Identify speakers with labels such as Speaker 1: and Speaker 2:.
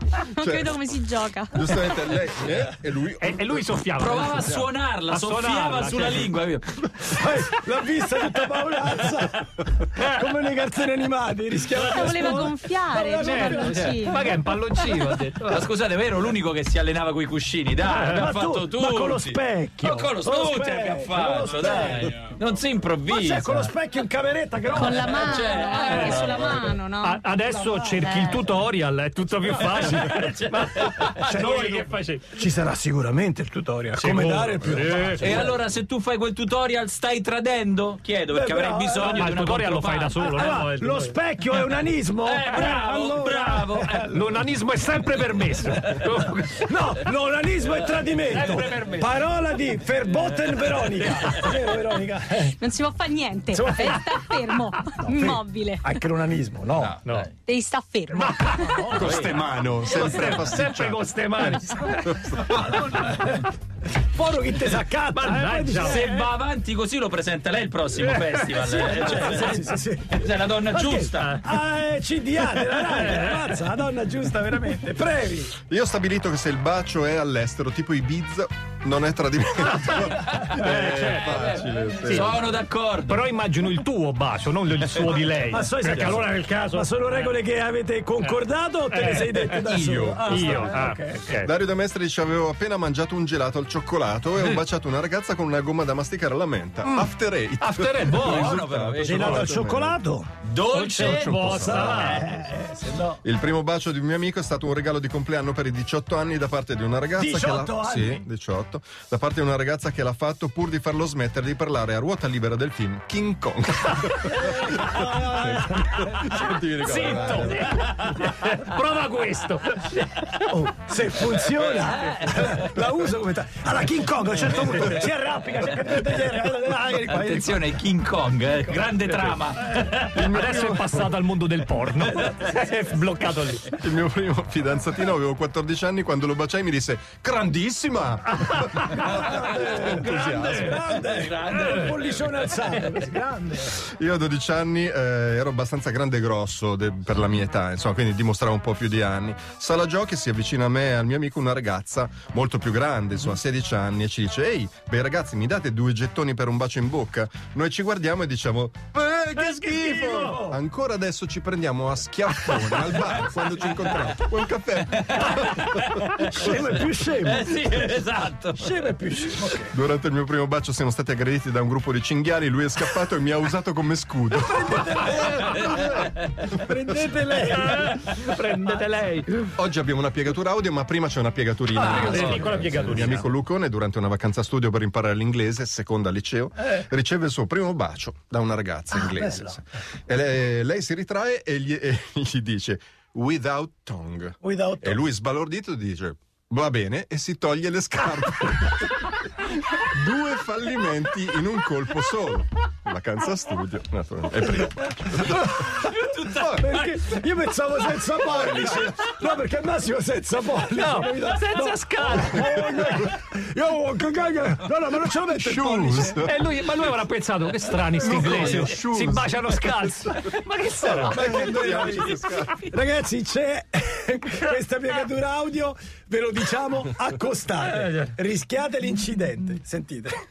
Speaker 1: Non vedo come si gioca.
Speaker 2: Giustamente lei eh, e lui.
Speaker 3: E, e lui soffiava.
Speaker 4: Provava a suonarla,
Speaker 3: A
Speaker 4: soffiava
Speaker 3: suonarla,
Speaker 4: sulla
Speaker 3: certo.
Speaker 4: lingua. capito?
Speaker 5: Eh, L'ha vista tutta paurazza come nei cartoni animati, rischiava
Speaker 1: La
Speaker 5: di
Speaker 1: voleva
Speaker 5: esplodere.
Speaker 1: gonfiare,
Speaker 5: Ma
Speaker 1: non
Speaker 5: veramente-
Speaker 1: parlarci.
Speaker 3: Ma che è un palloncino? ha detto.
Speaker 4: Ma scusate, vero l'unico che si allenava coi cuscini, dai, abbiamo
Speaker 5: Eh, Ma tu-
Speaker 4: Ah, fatto tutti.
Speaker 5: ma con lo specchio.
Speaker 4: Ma con lo
Speaker 5: Con lo
Speaker 4: specchio,
Speaker 5: specchio,
Speaker 4: abbiamo
Speaker 5: con lo
Speaker 4: fatto, dai.
Speaker 5: specchio.
Speaker 4: Non si
Speaker 5: Ma
Speaker 4: improvvisa.
Speaker 5: c'è con lo specchio in cameretta che
Speaker 1: Con la mano,
Speaker 4: Cioè,
Speaker 1: anche
Speaker 4: eh,
Speaker 1: sulla mano, no?
Speaker 3: A- adesso cerchi il tutorial, è tutto più facile. Ma
Speaker 5: Cioè,
Speaker 3: noi
Speaker 5: io-
Speaker 3: che facevi?
Speaker 5: Ci sarà sicuramente il tutorial. Come
Speaker 3: Sicuro,
Speaker 5: dare il più
Speaker 3: eh,
Speaker 5: bacio.
Speaker 4: E allora se tu fai quel tutorial stai tradendo? Chiedo perché
Speaker 5: Beh,
Speaker 4: avrai
Speaker 5: però,
Speaker 4: bisogno
Speaker 3: Ma
Speaker 4: di
Speaker 3: il
Speaker 4: una
Speaker 3: tutorial lo fai da
Speaker 4: controparte.
Speaker 3: solo,
Speaker 5: Ah,
Speaker 3: no?
Speaker 5: ah,
Speaker 3: Il
Speaker 5: lo
Speaker 3: tutorial.
Speaker 5: specchio è un anismo?
Speaker 4: Eh, bravo,
Speaker 5: allora.
Speaker 4: bravo. Eh,
Speaker 3: L'onanismo è sempre permesso. Comunque-
Speaker 5: No, l'onanismo è tradimento.
Speaker 4: Eh,
Speaker 3: Sempre per me.
Speaker 5: Parola di Verboten Veronica. Vero Veronica? Eh,
Speaker 1: Non si può fare niente. E
Speaker 5: Si può
Speaker 1: sta
Speaker 5: fare-
Speaker 1: fermo, immobile.
Speaker 5: Anche l'onanismo, no.
Speaker 3: No.
Speaker 1: Devi sta fermo.
Speaker 2: Con ste mano, sempre
Speaker 3: Sempre, sempre con ste mani.
Speaker 5: Foro che te eh, sa cazzo.
Speaker 3: Mannaggia.
Speaker 4: Se va avanti così lo presenta lei il prossimo festival. eh, cioè,
Speaker 5: sì, sì, sì.
Speaker 4: Sei la donna giusta.
Speaker 5: Ah, eh, CDA della Rai, ammazza, la donna giusta veramente. Previ.
Speaker 2: Io ho stabilito che se il bacio è all'estero, tipo Ibiza, non è tradimento.
Speaker 4: Eh,
Speaker 5: Eh,
Speaker 2: è
Speaker 5: cioè,
Speaker 4: certo.
Speaker 2: facile. sì.
Speaker 4: Sono d'accordo.
Speaker 3: Però immagino il tuo bacio, non il suo di lei.
Speaker 5: Ma so
Speaker 3: Eh, Perché
Speaker 5: esatto.
Speaker 3: allora nel caso.
Speaker 5: Ma sono regole che avete concordato o te le
Speaker 3: Eh,
Speaker 5: sei dette da solo?
Speaker 3: Io,
Speaker 5: Ah,
Speaker 3: io.
Speaker 5: sta bene,
Speaker 3: ah,
Speaker 5: ok.
Speaker 3: ok.
Speaker 2: Dario da Mestre dice avevo appena mangiato un gelato al cioccolato e ho baciato una ragazza con una gomma da masticare alla menta. After eight. Esatto,
Speaker 4: After è buono però. vedi.
Speaker 5: Gelato al cioccolato?
Speaker 4: Dolce
Speaker 3: Dolce bossa.
Speaker 5: Eh, se no.
Speaker 2: Il primo bacio di un mio amico è stato un regalo di compleanno per i 18 anni da parte di una ragazza che
Speaker 5: 18
Speaker 2: l'ha...
Speaker 5: anni?
Speaker 2: Sì, 18. Da parte di una ragazza che l'ha fatto pur di farlo smettere di parlare a ruota libera del film King Kong.
Speaker 3: Ah.
Speaker 5: Eh.
Speaker 2: Sentivi ricordare.
Speaker 3: Prova questo.
Speaker 5: Oh, se funziona,
Speaker 3: Eh.
Speaker 5: la uso come ta- Allora, King Kong a un certo punto si arrappica. cerca di
Speaker 3: Eh,
Speaker 5: togliere, ah, vieni qua, vieni qua.
Speaker 4: Attenzione, King Kong, eh, grande trama.
Speaker 3: Adesso è passato al mondo del porno. È bloccato lì.
Speaker 2: Il mio primo fidanzatino avevo 14 anni, quando lo baciai mi disse grandissima! Entusiasmo.
Speaker 5: Grande, grande. Un pollicione alzato, così, grande.
Speaker 2: Io a 12 anni eh, ero abbastanza grande e grosso de- per la mia età, insomma, quindi dimostravo un po' più di anni. Sala giochi si avvicina a me e al mio amico una ragazza molto più grande, insomma, 16 anni, e ci dice: Ehi, bei ragazzi, mi date due gettoni per un bacio in bocca? Noi ci guardiamo e diciamo: "Eh!" eh, che schifo! Ancora adesso ci prendiamo a schiaffone al bar quando ci incontriamo. Vuoi un caffè?
Speaker 5: Scemo e più scemo.
Speaker 4: Eh sì, esatto.
Speaker 5: Scemo e più scemo. ok.
Speaker 2: Durante il mio primo bacio siamo stati aggrediti da un gruppo di cinghiali, lui è scappato e mi ha usato come scudo.
Speaker 5: Prendete lei.
Speaker 3: Prendete lei.
Speaker 2: Oggi abbiamo una piegatura audio, ma prima c'è una piegaturina.
Speaker 3: Una piccola
Speaker 2: Il mio
Speaker 3: piegaturina.
Speaker 2: amico Lucone, durante una vacanza studio per imparare l'inglese, seconda liceo, riceve il suo primo bacio da una ragazza inglese. E lei, lei si ritrae e gli, e gli dice: Without tongue.
Speaker 5: Without
Speaker 2: E lui sbalordito dice: Va bene, e si toglie le scarpe. Due fallimenti in un colpo solo. Vacanza studio, naturalmente. È primo.
Speaker 5: Perché io pensavo senza pollice. No, perché Massimo senza pollice.
Speaker 3: No,
Speaker 5: capito?
Speaker 3: senza scarpe.
Speaker 5: Io oh, cagà, no, no, ma non ce lo metto il pollice.
Speaker 2: Shoes.
Speaker 3: E Eh, lui, ma lui avrà pensato che strani sti
Speaker 2: Lucone,
Speaker 3: inglesi
Speaker 2: shoes.
Speaker 3: si baciano scalzi. Ma che sarà?
Speaker 2: Ma che dobbiamo queste scarpe?
Speaker 5: Ragazzi, c'è questa piegatura audio, ve lo diciamo, accostate. Rischiate l'incidente. Sentite.